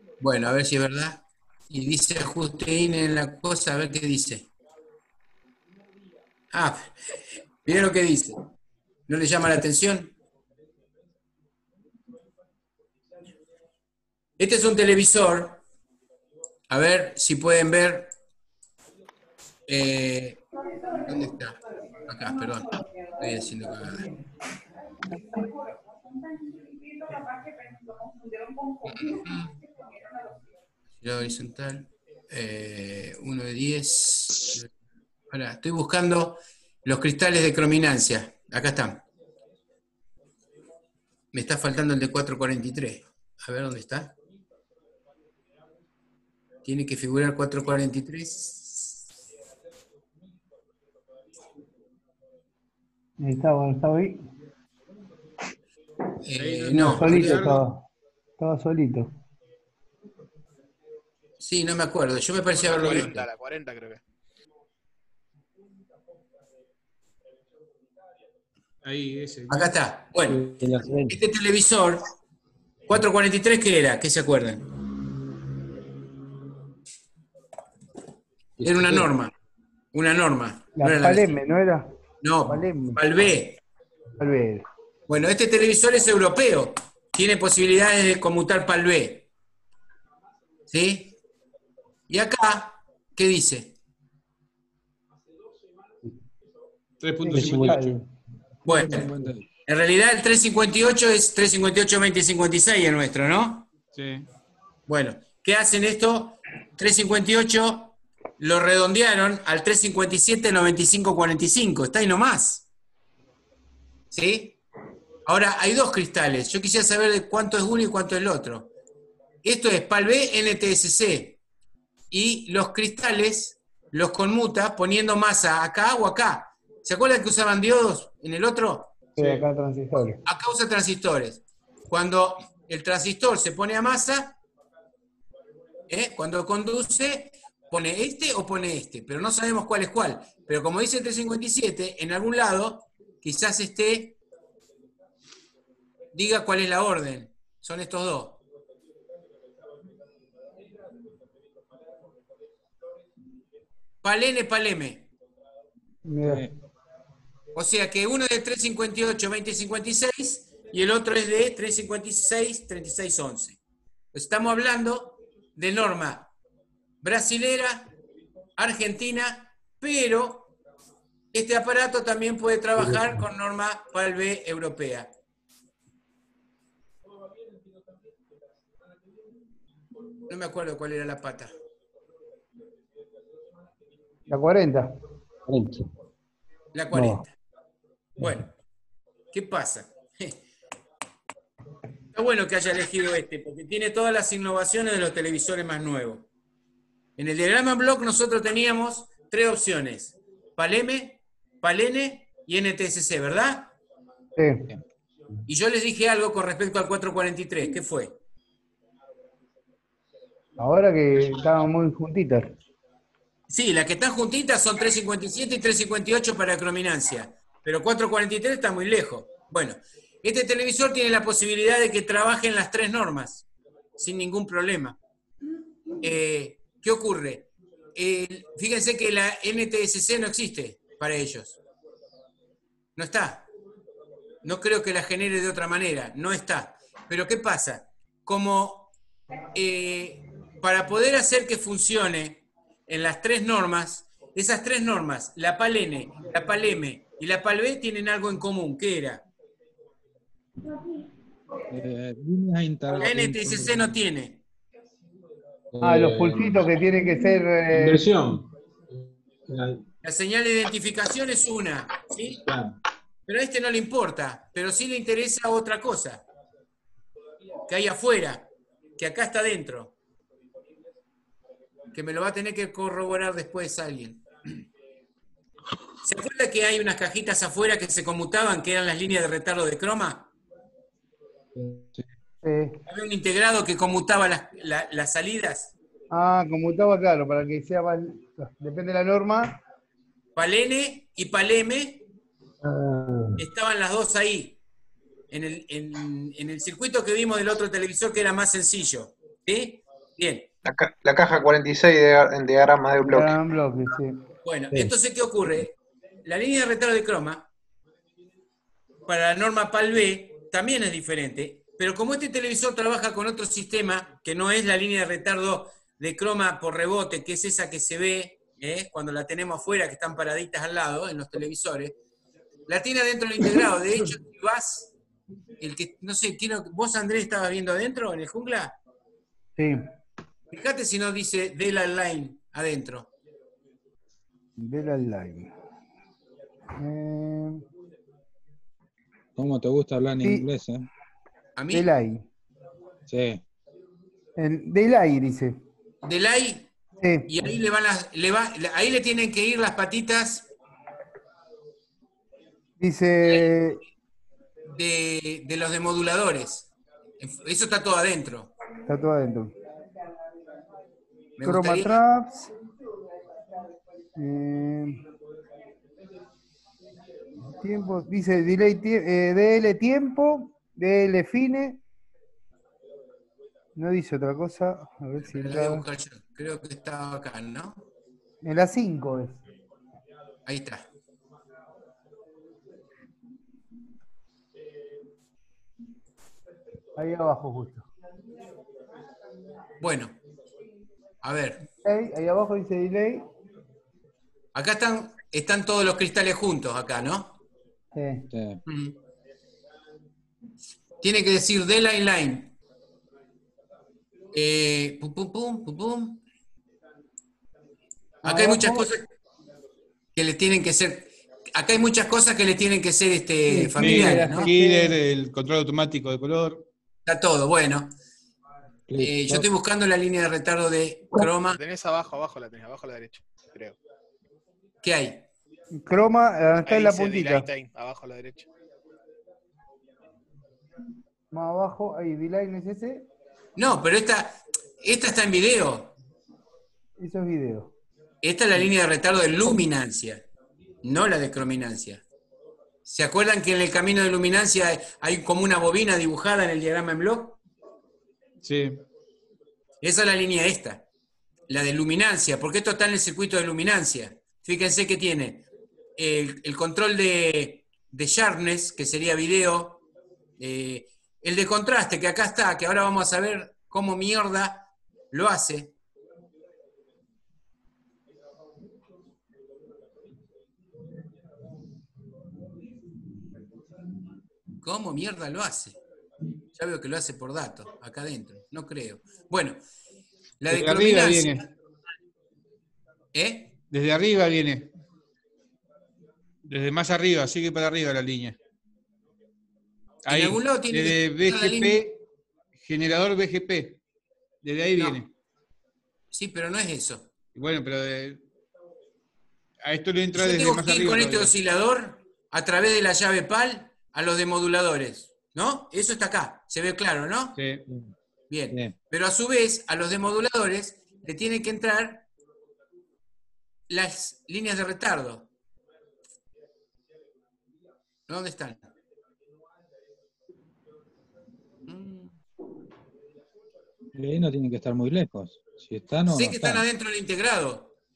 Bueno, a ver si es verdad. Y dice ajuste in en la cosa, a ver qué dice. Ah, ¿vieron qué dice? ¿No le llama la atención? Este es un televisor. A ver si pueden ver. eh, ¿Dónde está? Acá, perdón. Estoy haciendo cagada. Horizontal. eh, uno de 10. Ahora, estoy buscando los cristales de crominancia. Acá están. Me está faltando el de 443. A ver dónde está. Tiene que figurar 443. Ahí estaba, estaba ahí. Eh, no, solito estaba. Estaba solito. sí, no me acuerdo. Yo me parecía haberlo visto. 40, la 40 creo que. Ahí, ese. Acá está. Bueno, En la 30. este televisor, 443, ¿qué era? ¿Qué se acuerdan? Era una norma. Una norma. La no era la ¿no era? No. Palvé. Bueno, este televisor es europeo. Tiene posibilidades de conmutar Palvé. ¿Sí? Y acá, ¿qué dice? 3.58. Bueno, en realidad el 358 es 358 2056 el nuestro, ¿no? Sí. Bueno, ¿qué hacen esto? 358 lo redondearon al 357 9545. Está ahí nomás. ¿Sí? Ahora, hay dos cristales. Yo quisiera saber de cuánto es uno y cuánto es el otro. Esto es PAL-B NTSC. Y los cristales los conmuta poniendo masa acá o acá. ¿Se acuerdan que usaban diodos en el otro? Sí, acá transistores. Acá usa transistores. Cuando el transistor se pone a masa, ¿eh? cuando conduce, pone este o pone este, pero no sabemos cuál es cuál. Pero como dice el 357, en algún lado quizás esté, diga cuál es la orden. Son estos dos. Palene, paleme. Mira, O sea que uno es de 358, 2056 y el otro es de 356, 3611. Estamos hablando de norma brasilera, argentina, pero este aparato también puede trabajar con norma PAL-B europea. No me acuerdo cuál era la pata. La 40. La 40. Bueno, ¿qué pasa? Está bueno que haya elegido este, porque tiene todas las innovaciones de los televisores más nuevos. En el diagrama en block nosotros teníamos tres opciones. Paleme, Palene y NTSC, ¿verdad? Sí. Y yo les dije algo con respecto al 443. ¿Qué fue? Ahora que estaban muy juntitas. Sí, las que están juntitas son 357 y 358 para crominancia, pero 443 está muy lejos. Bueno, este televisor tiene la posibilidad de que trabaje en las tres normas, sin ningún problema. Eh, ¿Qué ocurre? El- fíjense que la NTSC no existe para ellos. No está. No creo que la genere de otra manera, no está. Pero ¿qué pasa? Como eh, para poder hacer que funcione en las tres normas, esas tres normas, la PAL-N, la PAL-M y la PAL-B tienen algo en común. ¿Qué era? Eh, La NTSC no tiene. Ah, los Eh, pulsitos que tienen que ser. eh, Inversión. La- La señal de identificación es una, ¿sí? claro. Pero a este no le importa, pero sí le interesa otra cosa. Que hay afuera, que acá está dentro. Que me lo va a tener que corroborar después alguien. ¿Se acuerda que hay unas cajitas afuera que se conmutaban, que eran las líneas de retardo de croma? sí. Había un integrado que conmutaba las, la- las salidas. Ah, como estaba claro, para que sea. Depende de la norma. Palene y Paleme Ah, estaban las dos ahí, en el, en- en el circuito que vimos del otro televisor que era más sencillo. ¿Sí? Bien. La, ca- la caja 46 de, en diagramas de bloque. Gran bloque, sí. Bueno, Sí. entonces, ¿qué ocurre? La línea de retardo de croma, para la norma PAL-B, también es diferente, pero como este televisor trabaja con otro sistema, que no es la línea de retardo de croma por rebote, que es esa que se ve ¿eh? cuando la tenemos afuera, que están paraditas al lado en los televisores, la tiene adentro del integrado. De hecho, si vas, el que, no sé, quiero, ¿vos Andrés estabas viendo adentro en el jungla? Sí. Fíjate si no dice Dela Line adentro. Vela Line. Eh, ¿Cómo te gusta hablar en Sí. inglés? eh? A mí, Delay. Sí. El Delay dice. Delay Sí. Y ahí le van las, le va, ahí le tienen que ir las patitas Dice. de, de los demoduladores. Eso está todo adentro. Está todo adentro. Me Chroma gustaría- Traps. Eh, tiempo, dice delay, tie- eh, DL tiempo, de Lefine. No dice otra cosa. A ver si Creo que está acá, ¿no? En la 5 es. Ahí está. Ahí abajo justo. Bueno, a ver. Ahí, abajo dice delay. Acá están, están todos los cristales juntos, acá, ¿no? Sí. sí. Mm. Tiene que decir de line line. Eh, pum, pum, pum, pum, pum. Acá hay muchas cosas que le tienen que ser. Acá hay muchas cosas que le tienen que ser este, familiares, ¿no? Killer, el control automático de color. Está todo, bueno. Eh, yo estoy buscando la línea de retardo de croma. La tenés abajo, abajo la tenés, abajo a la derecha, creo. ¿Qué hay? Croma, está Ahí en la puntita. abajo a la derecha. Más abajo, ahí, delay es ese. No, pero esta, esta está en video. Eso es video. Esta es la línea de retardo de luminancia, no la de crominancia. ¿Se acuerdan que en el camino de luminancia hay- hay como una bobina dibujada en el diagrama en bloc? Sí. Esa es la línea esta, la de luminancia, porque esto está en el circuito de luminancia. Fíjense que tiene el, el control de, de sharpness, que sería video, eh, el de contraste, que acá está, que ahora vamos a ver cómo mierda lo hace. ¿Cómo mierda lo hace? Ya veo que lo hace por datos, acá adentro. No creo. Bueno, la de Desde arriba viene. ¿Eh? Desde arriba viene. Desde más arriba, sigue para arriba la línea. Ahí, algún lado tiene que. BGP, generador BGP. Desde ahí No. viene. Sí, pero no es eso. Bueno, pero de- a esto le entra Yo desde tengo más que ir arriba. con este oscilador a través de la llave PAL a los demoduladores, ¿no? Eso está acá, se ve claro, ¿no? Sí. Bien. Pero a su vez, a los demoduladores le tienen que entrar las líneas de retardo. ¿Dónde están? Y ahí no tienen que estar muy lejos. Si están o sé no que están están. adentro del integrado.